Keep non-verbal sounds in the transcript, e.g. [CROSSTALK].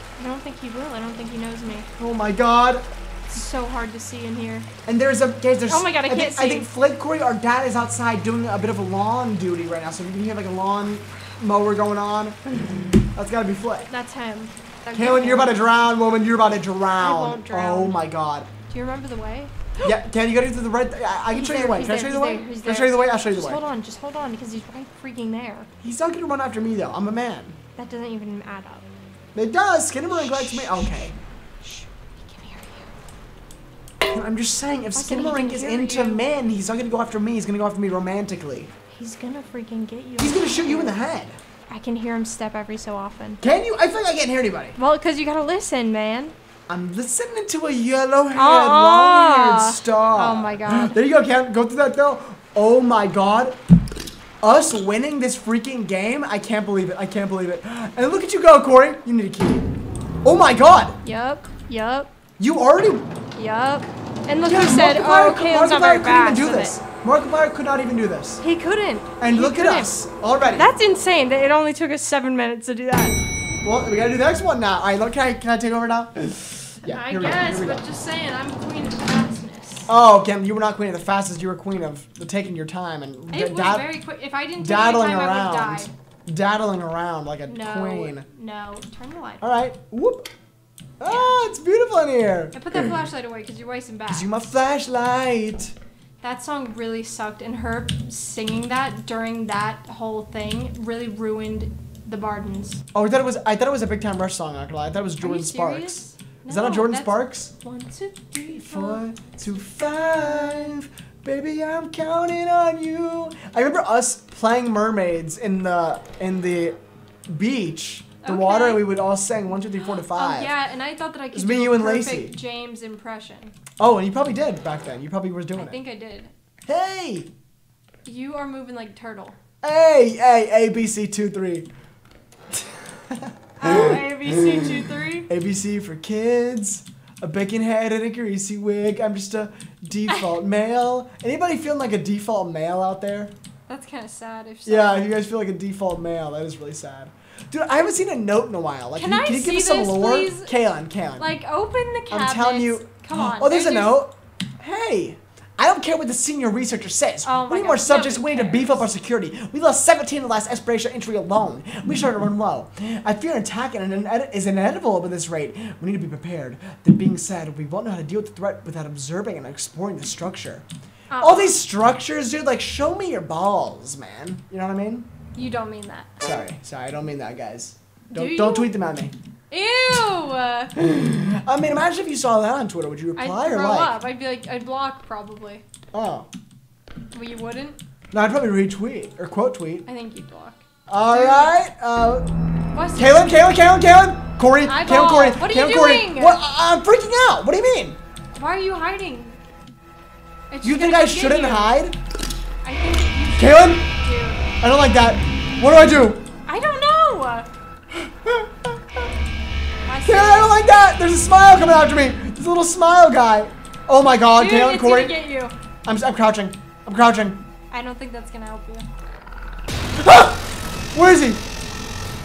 I don't think he will. I don't think he knows me. Oh my God. It's so hard to see in here. And there's a guys. There's. Oh my God, I think, can't I see. think Flake Koury, our dad, is outside doing a bit of a lawn duty right now. So if you can hear like a lawn mower going on, that's gotta be Flake. That's him. That's Kalynn, him. you're about to drown, woman. You're about to drown. I won't drown. Oh my God. Do you remember the way? [GASPS] Yeah, Ken, you gotta do the right. I, I can show you the way. Can I show you the way? there, Can I show you the way? I'll show you the Just way. hold on. Just hold on because he's right freaking there. He's not gonna run after me though. I'm a man. That doesn't even add up. It does. Skinamarink likes me. Okay. He can hear you. I'm just saying, if I said he Skinamarink can is into you. men, he's not gonna go after me. He's gonna go after me romantically. He's gonna freaking get you. He's gonna shoot you in the head. I can hear him step every so often. Can you? I feel like I can't hear anybody. Well, because you gotta listen, man. I'm listening to a yellow-haired, Uh-uh. Ah. long-haired star. Oh my [GASPS] God. There you go, Cam. Go through that though. Oh my God. Us winning this freaking game. I can't believe it. I can't believe it. [GASPS] And look at you go, Koury. You need a key. Oh my God. Yup. Yup. You already. Yup. And look Yeah, who said, Markiplier "Oh, could- Caitlin's not Markiplier very couldn't fast." even do with this. it." Markiplier could not even do this. He couldn't. And He look at couldn't. us already. That's insane. That it only took us seven minutes to do that. well, we gotta do the next one now. All right, look, can I, can I take over now? [SIGHS] Yeah, I here we go, guess, here we but just saying, I'm queen of fastness. Oh, Kim, you were not queen of the fastest. You were queen of the taking your time and It was very quick. If I didn't take my daddling time, I would have around, died. daddling around like a No. queen. No. Turn the light. All right, whoop. Ah, it's beautiful in here. I put that flashlight away because you're wasting back. Cause you my flashlight. That song really sucked, and her singing that during that whole thing really ruined the Bardens. Oh, I thought it was. I thought it was a Big Time Rush song. Not gonna lie. I thought it was Jordin Sparks. serious? Is that No, Jordin Sparks? One, two, three, four. Four, two, five. Baby, I'm counting on you. I remember us playing mermaids in the in the beach, the water, Okay. and we would all sing one, two, three, four to oh, five. Oh yeah, and I thought that I could do me, a you, and Lacey. James impression. Oh, and you probably did back then. You probably were doing I it. I think I did. Hey, You are moving like turtle. hey, hey, A B C two three. [LAUGHS] Oh, A B C two three. ABC for kids. A bacon head and a greasy wig. I'm just a default [LAUGHS] male. Anybody feeling like a default male out there? That's kind of sad. If so. Yeah, if you guys feel like a default male, that is really sad. Dude, I haven't seen a note in a while. Like, Can you, I can you give us some lore? please? Kalynn, Kalynn. Like open the cabinets. I'm telling you. Come on. Oh, there's a note. Hey, I don't care what the senior researcher says. Oh we need more subjects. We need to beef up our security. We lost 17 in the last exploration entry alone. We started to run low. I fear an attack and an is inevitable at this rate. We need to be prepared. That being said, we won't know how to deal with the threat without observing and exploring the structure. Uh, All these structures, dude. Like, show me your balls, man. You know what I mean? You don't mean that. Sorry, sorry. I don't mean that, guys. Don't Do don't tweet them at me. Ew! [GASPS] I'd mean, imagine if you saw that on Twitter. Would you reply throw or like? up. I'd be like, I'd block probably. Oh. Well, you wouldn't. No, I'd probably retweet or quote tweet. I think you'd block. All right. Uh, Kalynn, Kalynn, Kalynn, Kalynn, Koury. Kalynn, Koury, What are you Kalynn, Koury. doing? What? I- I'm freaking out. What do you mean? Why are you hiding? It's You think I shouldn't you. hide? I think you Kalynn, should. I don't like that. What do I do? I don't know. [LAUGHS] I Kalynn, I don't like that. There's a smile coming after me. This little smile guy. Oh my God, Dude, it's Koury. gonna get you. I'm, I'm crouching. I'm crouching. I don't think that's gonna help you. Ah! Where is he?